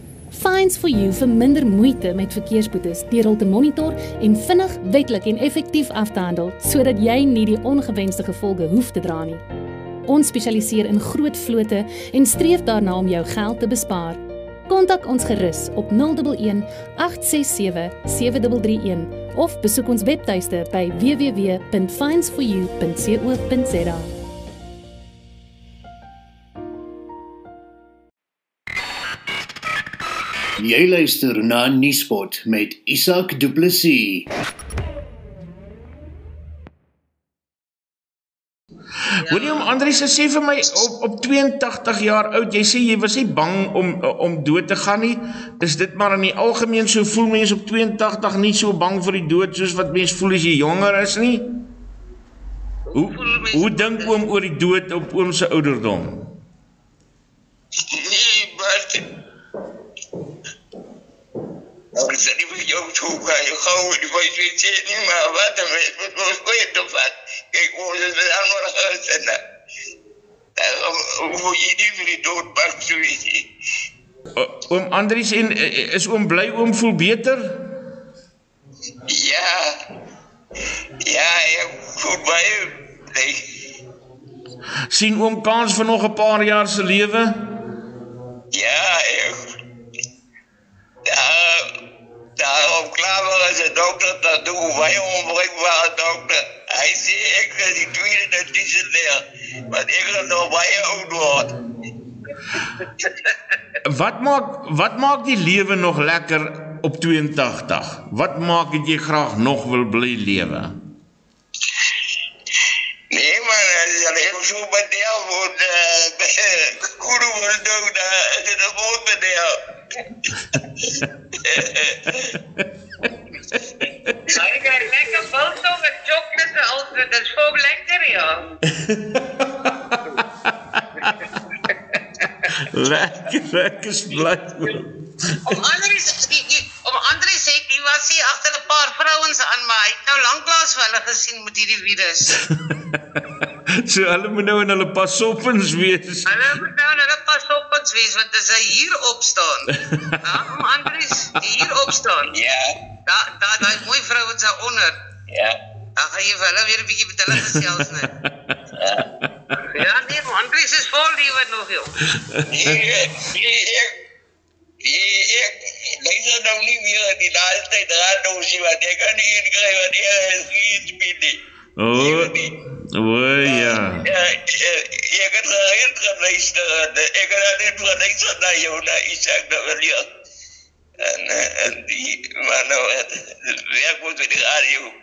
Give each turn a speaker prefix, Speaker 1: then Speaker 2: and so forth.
Speaker 1: Fines for you vir minder moeite met verkeersboetes deur hul te monitor en vinnig, wetlik en effektief af te handel sodat jy nie die ongewenste gevolge hoef te dra nie. Ons spesialiseer in groot vlote en streef daarna om jou geld te bespaar. Kontak ons gerus op 011 867 7331 of besoek ons webtuiste by www.finds4u.co.za.
Speaker 2: Jy luister na Nuuspot met Isak Du Plessis.
Speaker 3: Hoor jy om Andries sê vir my op op 82 jaar oud, jy sê jy was nie bang om om dood te gaan nie. Is dit maar in die algemeen so voel mense op 82 nie so bang vir die dood soos wat mense voel as jy jonger is nie? Hoe hoe dink oom oor die dood op oom se ouderdom?
Speaker 4: Nee, Bart. Nou, ik zei niet van jou toe, maar je gauw die van je zit niet, maar wat dan weet je, wat wil je toch wat? Kijk, hoe is het dan nog uit en dan? Daarom moet je niet meer dood maken, zo weet je.
Speaker 3: O- Oom Andries en is oom bly oom voel beter?
Speaker 4: Ja, ja, ik voel mij, nee.
Speaker 3: sien oom kans vir nog 'n paar jaar se lewe?
Speaker 4: Ja, ik. Daar, daarom klaar was de dokter dat doen, wij onbreekbare dokter. Hij zei, ik ga die tweede dat is het leer. Want ik ga nog bij oud worden.
Speaker 3: Wat maak wat maak die lewe nog lekker op 82? Wat maak dit jy graag nog wil bly lewe?
Speaker 4: Nee, maar als je alleen zo bedeel wordt, uh, goede wordt doen, dan is het een goed bedeel.
Speaker 5: Hy kry lekker biltong en chocolate en al dit is hom lekker ja.
Speaker 3: Lekker lekker bly.
Speaker 5: Om Andries die, die om Andries sê die was hier agter 'n paar vrouens aan maar hy het nou lanklaas vir hulle gesien met hierdie virus.
Speaker 3: So hulle moet nou in hulle pasoppens wees.
Speaker 5: Hulle moet nou hulle pas op ons wees want as hy hier opstaan. Ja, om Andries die hier opstaan.
Speaker 4: Ja,
Speaker 5: Daar daar daai mooi vrouens daaronder.
Speaker 4: ja.
Speaker 5: Dan gaan jy vir hulle weer 'n bietjie met hulle gesels net. Ja, nee, maar Andries is vol liewe nog joh.
Speaker 4: Nee, nee, ik, nee, ik, lees nou niet meer die laatste tijd raaddoosje, want ik kan niet inkrijgen wat hij is iets bieden.
Speaker 3: O, o ja.
Speaker 4: Ja, ik heb erin geluisterd. Ik heb niet geluisterd naar jou, naar Isaac, naar William. En, eh, en die maar nou het werk moet met die radio.